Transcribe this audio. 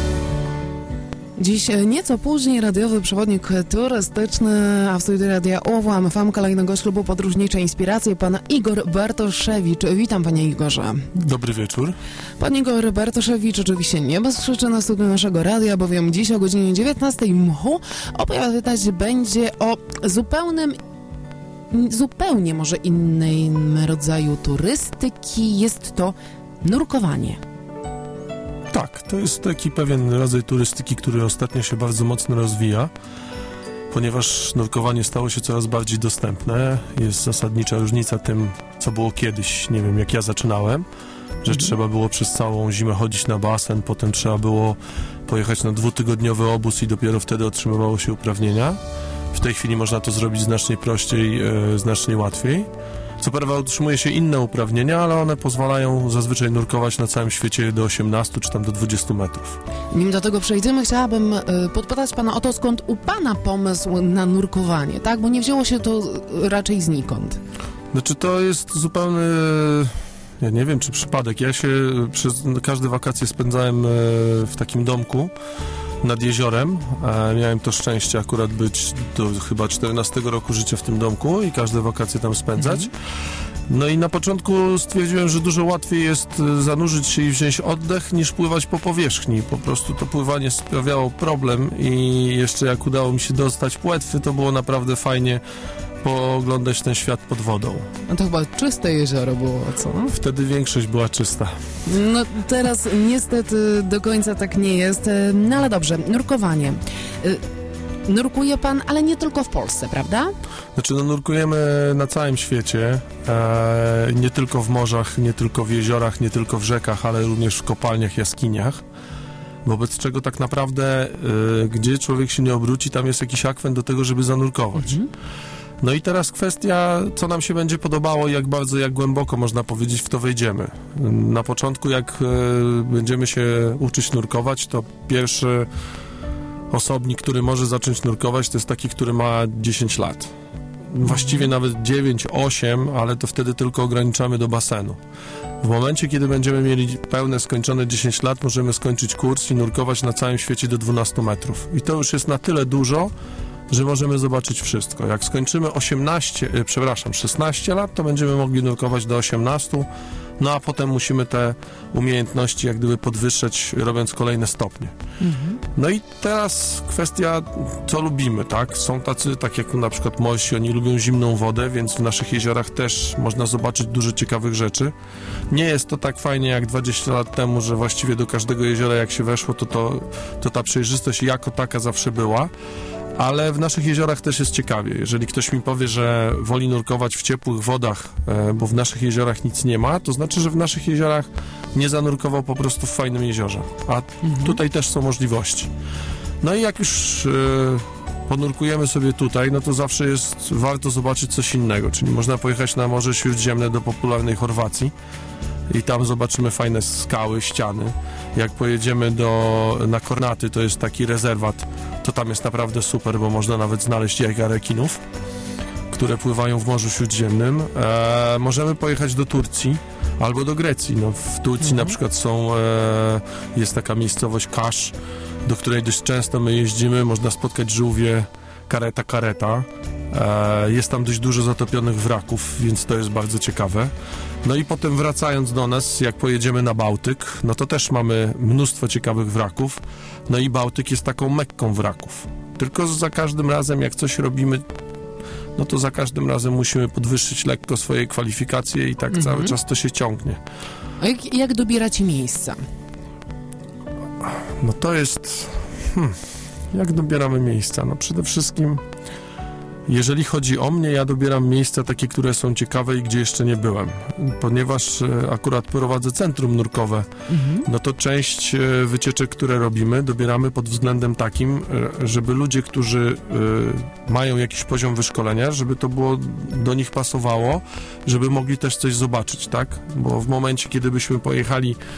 Dziś nieco później radiowy przewodnik turystyczny, a w studiu Radia Ołam FM kolejnego ślubu podróżniczej inspiracje, pan Igor Bartoszewicz. Witam panie Igorze. Dobry wieczór. Pan Igor Bartoszewicz oczywiście nie bez przyczyny studiu naszego radia, bowiem dziś o godzinie 19 mchu opowiadać będzie o zupełnym zupełnie może innym rodzaju turystyki. Jest to nurkowanie. Tak, to jest taki pewien rodzaj turystyki, który ostatnio się bardzo mocno rozwija, ponieważ nurkowanie stało się coraz bardziej dostępne. Jest zasadnicza różnica tym, co było kiedyś, nie wiem, jak ja zaczynałem, że Mhm. trzeba było przez całą zimę chodzić na basen, potem trzeba było pojechać na dwutygodniowy obóz i dopiero wtedy otrzymywało się uprawnienia. W tej chwili można to zrobić znacznie prościej, e, znacznie łatwiej. Co prawda otrzymuje się inne uprawnienia, ale one pozwalają zazwyczaj nurkować na całym świecie do 18 czy tam do 20 metrów. Nim do tego przejdziemy, chciałabym y, podpytać pana o to, skąd u pana pomysł na nurkowanie, tak? Bo nie wzięło się to y, raczej znikąd. Znaczy to jest zupełny, ja nie wiem czy przypadek. Ja się przez każde wakacje spędzałem e, w takim domku nad jeziorem. E, Miałem to szczęście akurat być do chyba 14 roku życia w tym domku i każde wakacje tam spędzać. No i na początku stwierdziłem, że dużo łatwiej jest e, zanurzyć się i wziąć oddech niż pływać po powierzchni. Po prostu to pływanie sprawiało problem i jeszcze jak udało mi się dostać płetwy, to było naprawdę fajnie pooglądać ten świat pod wodą. No to chyba czyste jezioro było, co? Wtedy większość była czysta. No teraz niestety do końca tak nie jest. Y, No ale dobrze, nurkowanie. Nurkuje pan, ale nie tylko w Polsce, prawda? Znaczy, no, nurkujemy na całym świecie, e, nie tylko w morzach, nie tylko w jeziorach, nie tylko w rzekach, ale również w kopalniach, jaskiniach. Wobec czego tak naprawdę, e, gdzie człowiek się nie obróci, tam jest jakiś akwen do tego, żeby zanurkować. No i teraz kwestia, co nam się będzie podobało, i jak bardzo, jak głęboko można powiedzieć, w to wejdziemy. Na początku, jak e, będziemy się uczyć nurkować, to pierwszy osobnik, który może zacząć nurkować, to jest taki, który ma 10 lat. Właściwie nawet 9, 8, ale to wtedy tylko ograniczamy do basenu. W momencie, kiedy będziemy mieli pełne, skończone 10 lat, możemy skończyć kurs i nurkować na całym świecie do 12 metrów. I to już jest na tyle dużo, możemy zobaczyć wszystko. Jak skończymy 18, e, przepraszam, 16 lat, to będziemy mogli nurkować do 18, no a potem musimy te umiejętności jak gdyby podwyższać, robiąc kolejne stopnie. No i teraz kwestia, co lubimy, tak? Są tacy, tak jak na przykład Molsi, oni lubią zimną wodę, więc w naszych jeziorach też można zobaczyć dużo ciekawych rzeczy. Nie jest to tak fajnie jak 20 lat temu, że właściwie do każdego jeziora jak się weszło, to, to, to ta przejrzystość jako taka zawsze była. Ale w naszych jeziorach też jest ciekawie. Jeżeli ktoś mi powie, że woli nurkować w ciepłych wodach, e, bo w naszych jeziorach nic nie ma, to znaczy, że w naszych jeziorach nie zanurkował po prostu w fajnym jeziorze. A tutaj też są możliwości. No i jak już e, ponurkujemy sobie tutaj, no to zawsze jest warto zobaczyć coś innego, czyli można pojechać na Morze Śródziemne do popularnej Chorwacji i tam zobaczymy fajne skały, ściany. Jak pojedziemy do, na Kornaty, to jest taki rezerwat, to tam jest naprawdę super, bo można nawet znaleźć jajka rekinów, które pływają w Morzu Śródziemnym. E, możemy pojechać do Turcji albo do Grecji. No, w Turcji na przykład są, e, jest taka miejscowość Kasz, do której dość często my jeździmy, można spotkać żółwie, kareta, kareta. E, jest tam dość dużo zatopionych wraków, więc to jest bardzo ciekawe. No i potem wracając do nas, jak pojedziemy na Bałtyk, no to też mamy mnóstwo ciekawych wraków. No i Bałtyk jest taką mekką wraków. Tylko za każdym razem, jak coś robimy, no to za każdym razem musimy podwyższyć lekko swoje kwalifikacje i tak cały czas to się ciągnie. A jak, jak dobieracie miejsca? No to jest. Hmm, jak dobieramy miejsca? No przede wszystkim, jeżeli chodzi o mnie, ja dobieram miejsca takie, które są ciekawe i gdzie jeszcze nie byłem. Ponieważ e, akurat prowadzę centrum nurkowe, no to część e, wycieczek, które robimy, dobieramy pod względem takim, e, żeby ludzie, którzy mają jakiś poziom wyszkolenia, żeby to było do nich pasowało, żeby mogli też coś zobaczyć, tak? Bo w momencie, kiedy byśmy pojechali